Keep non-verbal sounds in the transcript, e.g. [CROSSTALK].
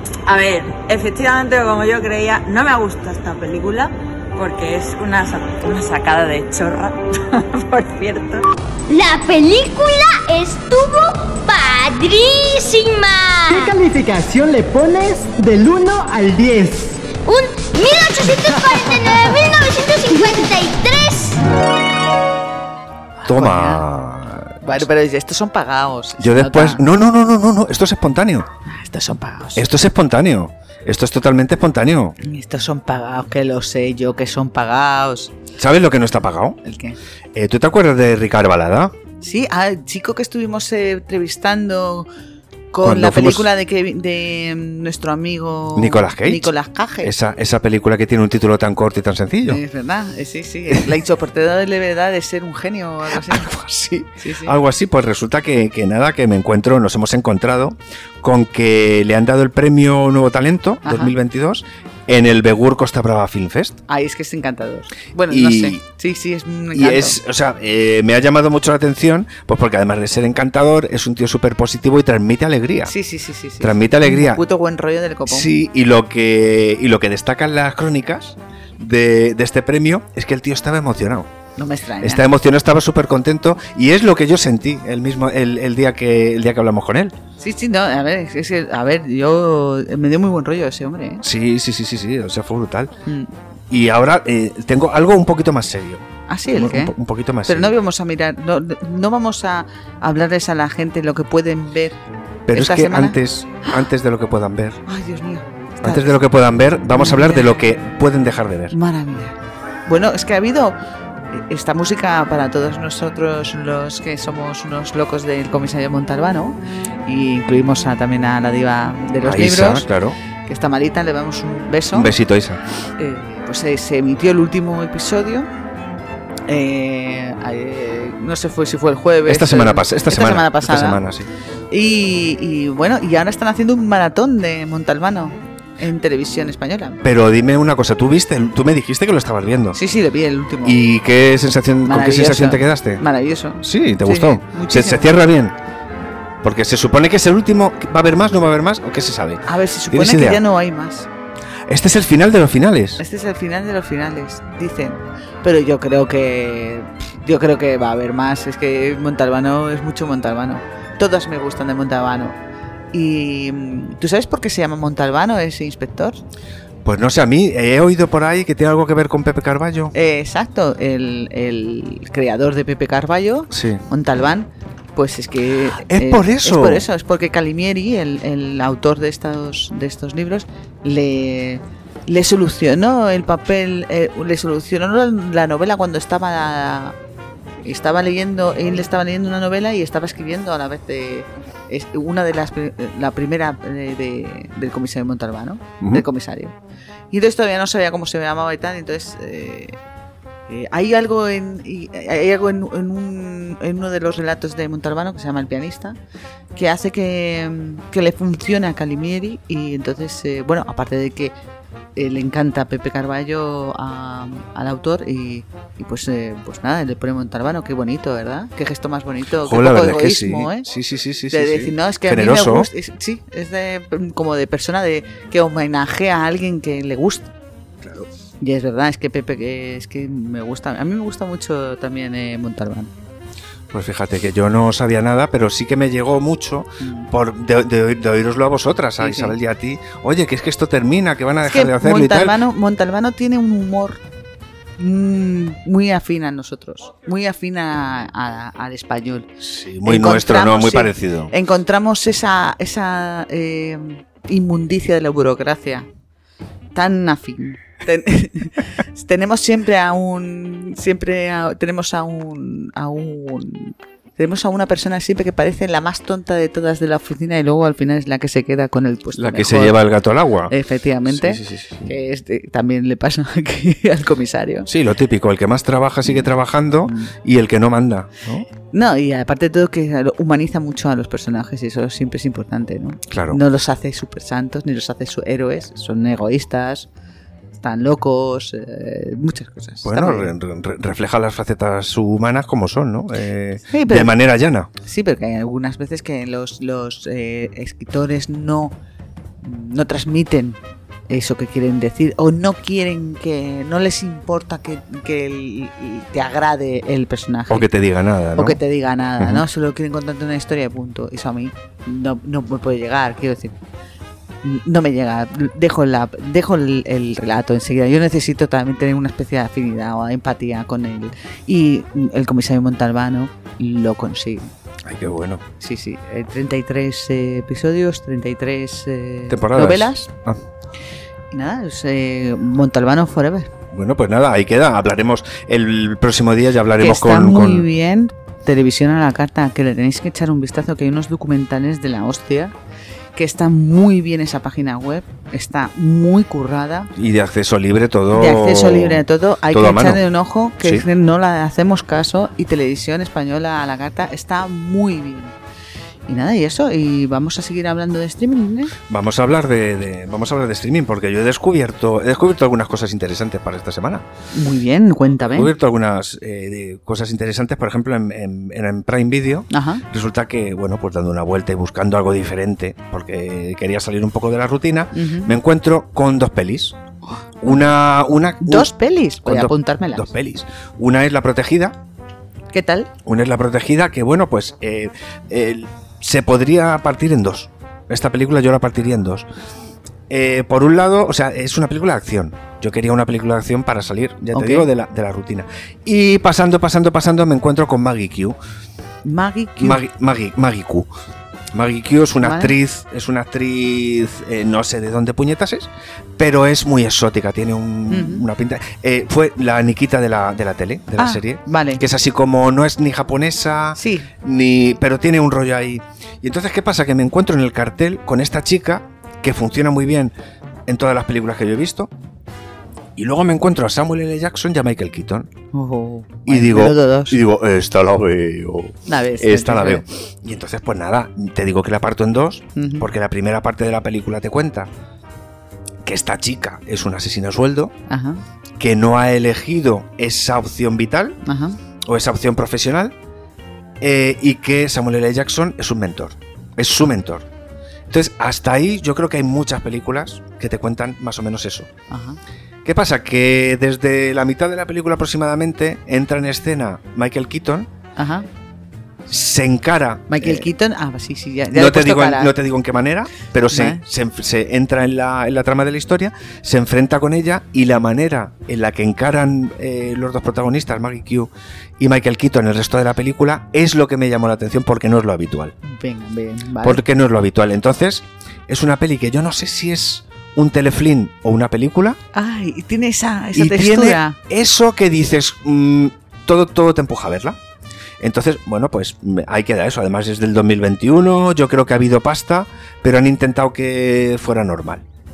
a ver, efectivamente, como yo creía, no me gusta esta película porque es una, sa- una sacada de chorra, [LAUGHS] por cierto. La película estuvo padrísima. calificación le pones del 1 al 10? Un 1849.953. Toma. Ah, Bueno, pero estos son pagados. Yo se después. nota. No, Ah, no, no, no, no, no. Esto es espontáneo. Estos son pagados. Esto es espontáneo. Esto es totalmente espontáneo. Estos son pagados, que lo sé yo, que son pagados. ¿Sabes lo que no está pagado? ¿El qué? Eh, ¿Tú te acuerdas de Ricardo Balada? Sí, al chico que estuvimos eh, entrevistando con Cuando la fuimos- película de, Kevin- de mm, nuestro amigo Nicolas Cage. Nicolas Cage. Esa, esa película que tiene un título tan corto y tan sencillo. [LAUGHS] Es verdad, eh, sí, sí. eh, La insoportabilidad de levedad de ser un genio o [LAUGHS] algo así. Algo así. Sí, sí. Algo así, pues resulta que, que nada, que me encuentro, nos hemos encontrado con que le han dado el premio Nuevo Talento Ajá. 2022 en el Begur Costa Brava Film Fest. Ay, es que es encantador. Bueno, Y- no sé. Sí, sí, es un Y encanto. es, o sea, eh, me ha llamado mucho la atención, pues porque además de ser encantador, es un tío súper positivo y transmite alegría. Sí, sí, sí, sí. sí. Transmite alegría. Un puto buen rollo del copón. Sí, y lo que, y lo que destacan las crónicas de, de este premio es que el tío estaba emocionado. No me extraña. Estaba emocionado, estaba súper contento y es lo que yo sentí el mismo el, el día que el día que hablamos con él. Sí, sí, no, a ver, es- es que, a ver, yo me dio muy buen rollo ese hombre, ¿eh? Sí, sí, sí, sí, sí, o sea, fue brutal. Mm. Y ahora eh, tengo algo un poquito más serio. Ah, sí, el un, qué. po- un poquito más Pero no serio. vamos a mirar, no, no vamos a hablarles a la gente lo que pueden ver. Pero es esta que semana- Ah, antes antes de lo que puedan ver, Ay, Dios mío. Está- antes de lo que puedan ver, vamos a hablar de lo que pueden dejar de ver. Maravilla. Bueno, es que ha habido eh, esta música para todos nosotros los que somos unos locos del comisario Montalbano y incluimos a- también a la diva de los A Isa, libros, claro. que está malita, le damos un beso. Un besito, Isa. Eh, pues eh, se emitió el último episodio. eh, eh, no sé fue, si fue el jueves. Esta eh, semana pasada, esta, semana, pasada. Esta semana, sí. Y, y bueno, y ahora están haciendo un maratón de Montalbano en televisión española. Pero dime una cosa, tú viste, el- tú me dijiste que lo estabas viendo. Sí, sí, le vi el último. ¿Y qué sensación, con qué Maravilloso. sensación te quedaste? Maravilloso. Sí, te Sí, gustó. Se, muchísimo. se cierra bien. Porque se supone que es el último. ¿Va a haber más? ¿No va a haber más? ¿O qué se sabe? A ver, se supone ¿Tienes que idea? ya no hay más. Este es el final de los finales. Este es el final de los finales, dicen. Pero yo creo que yo creo que va a haber más. Es que Montalbano es mucho Montalbano. Todas me gustan de Montalbano. Y mm, ¿tú sabes por qué se llama Montalbano ese inspector? Pues no sé, a mí he oído por ahí que tiene algo que ver con Pepe Carballo. Eh, exacto, el, el creador de Pepe Carballo, Sí. Montalbán. Pues es que Es por eso. es por eso, es porque Calimieri, el, el autor de estos de estos libros, le le solucionó el papel, eh, le solucionó la, la novela cuando estaba estaba leyendo, él estaba leyendo una novela y estaba escribiendo a la vez de es una de las pri- la primera eh, de- del comisario Montalbano, Ujú. del comisario. Y entonces todavía no sabía cómo se llamaba y tal, entonces eh, eh, hay algo en y- hay algo en, en un- en uno de los relatos de Montalbano que se llama El pianista que hace que, mm, que le funcione a Calimieri y entonces eh, bueno aparte de que eh, le encanta a Pepe Carballo a- al autor y, y pues eh, pues nada le pone Montalbano qué bonito verdad qué gesto más bonito qué Jo, la poco verdad es que sí. egoísmo eh Sí, sí, sí, sí. de sí, sí. decir, no, es que a mí Generoso. me gusta. es- sí, es de, mm, como de persona de que homenajea a alguien que le gusta. Y es verdad, es que Pepe, que es que me gusta. A mí me gusta mucho también eh, Montalbán. Pues fíjate que yo no sabía nada, pero sí que me llegó mucho Mm. por de, de- de oíroslo a vosotras, a Sí, sí. Isabel y a ti. Oye, que es que esto termina, que van a Es dejar que de hacerlo y tal. Montalbano, Montalbano tiene un humor mm, muy afín a nosotros, muy afín a- a- al español. Sí, muy nuestro, ¿no? Encontramos, Muy sí. parecido. encontramos esa, esa eh, inmundicia de la burocracia tan afín. Ten- [LAUGHS] tenemos siempre a un siempre a- tenemos a un a un tenemos a una persona siempre que parece la más tonta de todas de la oficina y luego al final es la que se queda con el puesto La que se mejor. eh, lleva el gato al agua. efectivamente Sí, sí, sí, sí. que este también le pasa [LAUGHS] aquí al comisario Sí, lo típico, el que más trabaja sigue Mm. trabajando y el que no manda, ¿no? No, y aparte de todo que humaniza mucho a los personajes y eso siempre es importante, ¿no? Claro. No los hace super santos, ni los hace su héroes, son egoístas, están locos, eh, muchas cosas. Está Bueno, muy bien. re- re- refleja las facetas humanas como son, ¿no? Eh, Sí, pero- de manera llana. Sí, pero que hay algunas veces que los, los eh, escritores no, no transmiten eso que quieren decir o no quieren que, no les importa que, que el- te agrade el personaje. O que te diga nada, ¿no? o que te diga nada, Ujú. ¿no? Solo quieren contarte una historia y punto. Eso a mí no, no me puede llegar, quiero decir. No me llega, dejo, la, dejo el, el relato enseguida. Yo necesito también tener una especie de afinidad o de empatía con él. Y el comisario Montalbano lo consigue. Ay, qué bueno. Sí, sí. Eh, 33 episodios, 33 eh, Temporadas. novelas. Ah. Y nada, es, eh, Montalbano Forever. Bueno, pues nada, ahí queda. Hablaremos el próximo día, ya Que hablaremos está con, muy con- bien. Televisión a la carta, que le tenéis que echar un vistazo, que hay unos documentales de la hostia, que está muy bien esa página web, está muy currada, y de acceso libre todo. de acceso libre a todo, hay todo que a mano. echarle un ojo, que Sí. no la hacemos caso, y Televisión Española a la carta está muy bien. Y nada, y eso, y vamos a seguir hablando de streaming, ¿eh? Vamos a hablar de, de- vamos a hablar de streaming porque yo he descubierto he descubierto algunas cosas interesantes para esta semana. Muy bien, He cuéntame. descubierto algunas eh, de- cosas interesantes, por ejemplo, en, en- en Prime Video. Ajá. Resulta que, bueno, pues dando una vuelta y buscando algo diferente, porque quería salir un poco de la rutina, Ujú. me encuentro con dos pelis. Una, una Dos un- pelis, con voy a dos- apuntármelas. Dos pelis. Una es La Protegida, ¿Qué tal? una es La Protegida, que bueno, pues eh, eh, se podría partir en dos. Esta película yo la partiría en dos. Eh, por un lado, o sea, es una película de acción. Yo quería una película de acción para salir, ya Ok. te digo, de la, de la rutina. Y pasando, pasando, pasando, me encuentro con Maggie Q. Maggie Q. Maggie, Maggie, Maggie Q. Maggie Q es una Vale. actriz, es una actriz, eh, no sé de dónde puñetas es, pero es muy exótica, tiene un- Ujú. una pinta. eh, fue la Nikita de la, de la tele, de la Ah, serie. vale. Que es así como no es ni japonesa, Sí. ni, pero tiene un rollo ahí. Y entonces, ¿qué pasa? Que me encuentro en el cartel con esta chica que funciona muy bien en todas las películas que yo he visto. Y luego me encuentro a Samuel L. Jackson y a Michael Keaton. Ojo. Y Ay, digo, menudo dos. y digo, esta la veo. La ves, Esta la la veo. ves. Y entonces, pues nada, te digo que la parto en dos, Ujú. porque la primera parte de la película te cuenta que esta chica es una asesina a sueldo, Ajá, que no ha elegido esa opción vital ajá. o esa opción profesional, eh, y que Samuel L. Jackson es un mentor. Es su mentor. Entonces, hasta ahí yo creo que hay muchas películas que te cuentan más o menos eso. Ajá. ¿Qué pasa? Que desde la mitad de la película aproximadamente entra en escena Michael Keaton, Ajá. se encara. Michael eh, Keaton. Ah, sí, sí, ya. ya le he no, te puesto digo en, cara. no te digo en qué manera, pero se, Vale. se, se entra en la, en la trama de la historia, se enfrenta con ella y la manera en la que encaran eh, los dos protagonistas, Maggie Q y Michael Keaton, el resto de la película, es lo que me llamó la atención porque no es lo habitual. Venga, bien, vale. Porque no es lo habitual. Entonces, es una peli que yo no sé si es un telefilm o una película. Ay, y tiene esa, esa y textura. tiene eso que dices, mm, todo, todo te empuja a verla. Entonces, bueno, pues mm, ahí queda eso. Además es del 2021, yo creo que ha habido pasta, pero han intentado que fuera normal.